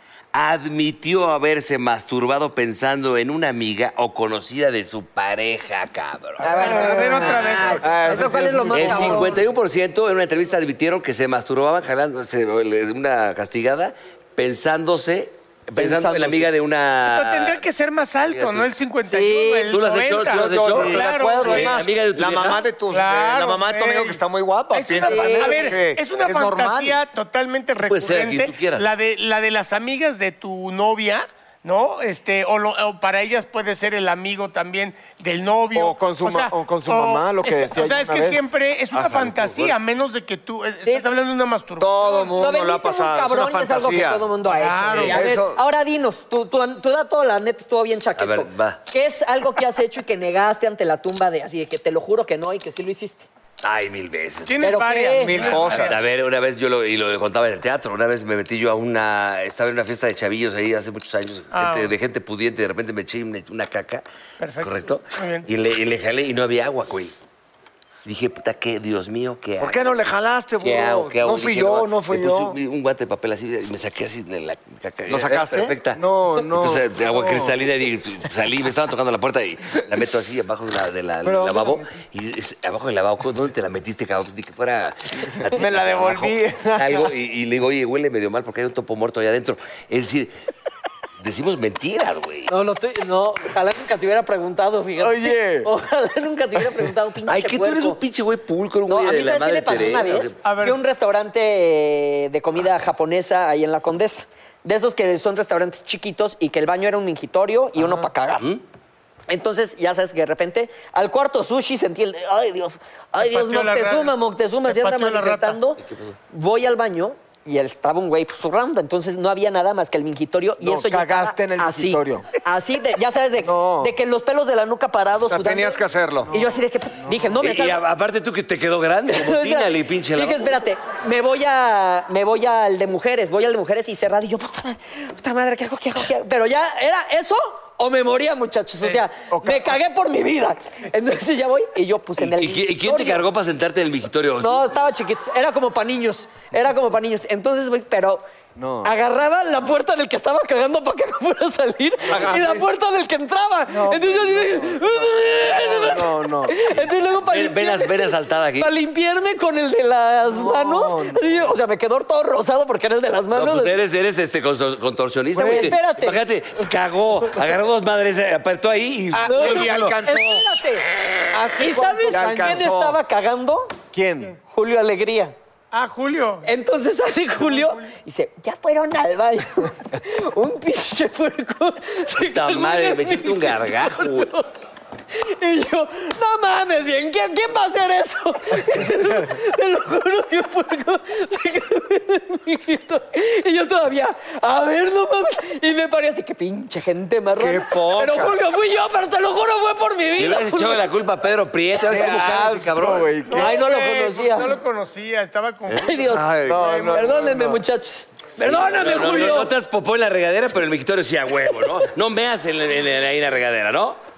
admitió haberse masturbado pensando en una amiga o conocida de su pareja, cabrón. A ver, A ver, otra vez, ay, porque- Ah, ¿Eso eso cuál sí es lo es más El cabrón? 51% en una entrevista admitieron que se masturbaban jalándose una castigada pensándose, pensando en la amiga de una... Pero Ah, tendría que ser más alto, ¿no? El 51, el ¿Tú lo has hecho? 90. ¿Tú lo has hecho? Sí, Estoy de claro, acuerdo, güey. sí. además, Amiga de tu la vieja. mamá de tu, de- Claro, la mamá de tu güey. amigo que está muy guapa. Es una piensa fan- también a ver, que es una normal. fantasía totalmente Puede ser, recurrente. quien tú quieras. la, de, la de las amigas de tu novia, ¿no? Este, o, lo- o para ellas puede ser el amigo también del novio. O con su ma- o con su mamá, lo que es- decía O sea, yo es una que vez. siempre es una fantasía, a menos de que tú eh, Sí. estás hablando de una masturbación. Todo mundo Lo lo, ha vendiste pasado. muy cabrón es y una es algo que fantasía. todo el mundo ha hecho. Claro, güey. A ver, eso- ahora dinos, tu, tu, tu dato, la neta, estuvo bien chaqueto. A ver, va. ¿Qué es algo que has hecho y que negaste ante la tumba de así de que te lo juro que no y que sí lo hiciste? Ay, mil veces. Tienes ¿Pero qué? varias. Mil tienes cosas. varias. A ver, una vez yo lo, y lo contaba en el teatro, una vez me metí yo a una, estaba en una fiesta de chavillos ahí hace muchos años, Ah. gente- de gente pudiente, de repente me eché una, una caca, Perfecto. ¿correcto? Muy bien. Y le, y le jalé y no había agua, güey. Y dije, puta, qué, Dios mío, qué ¿Por qué no le jalaste, ¿Qué hago? bro? ¿Qué hago? No fui Dije, yo, va. no fui Le puse yo. Un, un guante de papel así y me saqué así de la caca. ¿Lo sacaste? Perfecta. No, no, Entonces, pues, eh, de agua no. cristalina y pues, salí, me estaban tocando la puerta y la meto así abajo de la, de la- Pero, del lavabo. Y es- abajo del lavabo, ¿dónde te la metiste, cabrón? Ni que fuera. Me la devolví. Algo, y, y le digo, oye, huele medio mal porque hay un topo muerto allá adentro. Es decir, decimos mentiras, güey. No, no, te- no, ojalá nunca te hubiera preguntado, fíjate. Oye. Ojalá nunca te hubiera preguntado, pinche Ay, que tú eres puerco. un pinche güey pulcro, No, güey. a de mí, la ¿sabes qué madre me pasó una Teresa. vez? A ver. Fui a un restaurante eh, de comida japonesa ahí en La Condesa. De esos que son restaurantes chiquitos y que el baño era un mingitorio y uno para cagar. ¿Mm? Entonces, ya sabes que de repente, al cuarto sushi sentí el... de, Ay, Dios, ay, Te Dios, pateó la rata. Moctezuma, Moctezuma, Te se anda pateó la rata. manifestando. Voy al baño y él- estaba un güey zurrando. Entonces, no había nada más que el mingitorio y No, eso yo cagaste estaba en el así, mingitorio. Así, de- ya sabes, de, No. de que los pelos de la nuca parados... O sea, sudando. tenías que hacerlo. Y yo así de que... Dije, no me Y, y salgo. a- aparte tú que te quedó grande, como O sea, tínale, pinche Dije, lavabo. espérate, me voy a me voy al de mujeres, voy al de mujeres y cerrado y yo puta madre, puta madre, ¿qué hago? ¿Qué hago? ¿Qué hago? Pero ya era eso o me moría, muchachos. O sea, o ca- me cagué por mi vida. Entonces ya voy y yo puse en el. ¿Y, pues, qui- y quién te migitorio. cargó para sentarte en el vigitorio? No, estaba chiquito. Era como para niños. Era como para niños. Entonces, güey, pero. No. Agarraba la puerta del que estaba cagando para que no fuera a salir y la puerta del que entraba. Entonces yo así de- No, no. Entonces luego para Ven- venas- venas saltada aquí. Para limpiarme con el de las manos. así yo- o sea, me quedó todo rosado porque era el de las No, manos. pues eres, eres este consor- contorsionista, güey. Güey, espérate. Imagínate, se cagó, agarró dos madres, eh, apretó ahí y. No, no, y no. alcanzó. Ah, Espérate. ¿Hace ¿Y sabes cuántos quién años? estaba cagando? ¿Quién? Julio Alegría. Ah, Julio. Entonces sale Julio y dice, ya fueron al baño. un pinche puerco. se Puta cagó madre, en me el echaste un gargajo. micrófono. Y yo, no mames, bien, ¿quién, quién va a hacer eso? Te lo juro que un puerco se cagó en el micrófono. Y yo todavía, a ver, no mames. Y me paré así, que pinche gente marrón. Qué poca. Pero Julio, fui yo, pero te lo juro, fue por mi Le vida. hubieras echado Julio. la culpa a Pedro Prieto. ¿Sabes cómo caga ese asco, cabrón? güey. Ay, no lo güey, conocía. pues, No lo conocía, estaba ¿Eh? con. Ay, Dios. Ay, No, no, no, Perdónenme, no. muchachos. Perdóname, No, no, Julio. No, no te has popó en la regadera, pero el migitorio sí a huevo, ¿no? No meas en, en- en- ahí en la regadera, ¿no?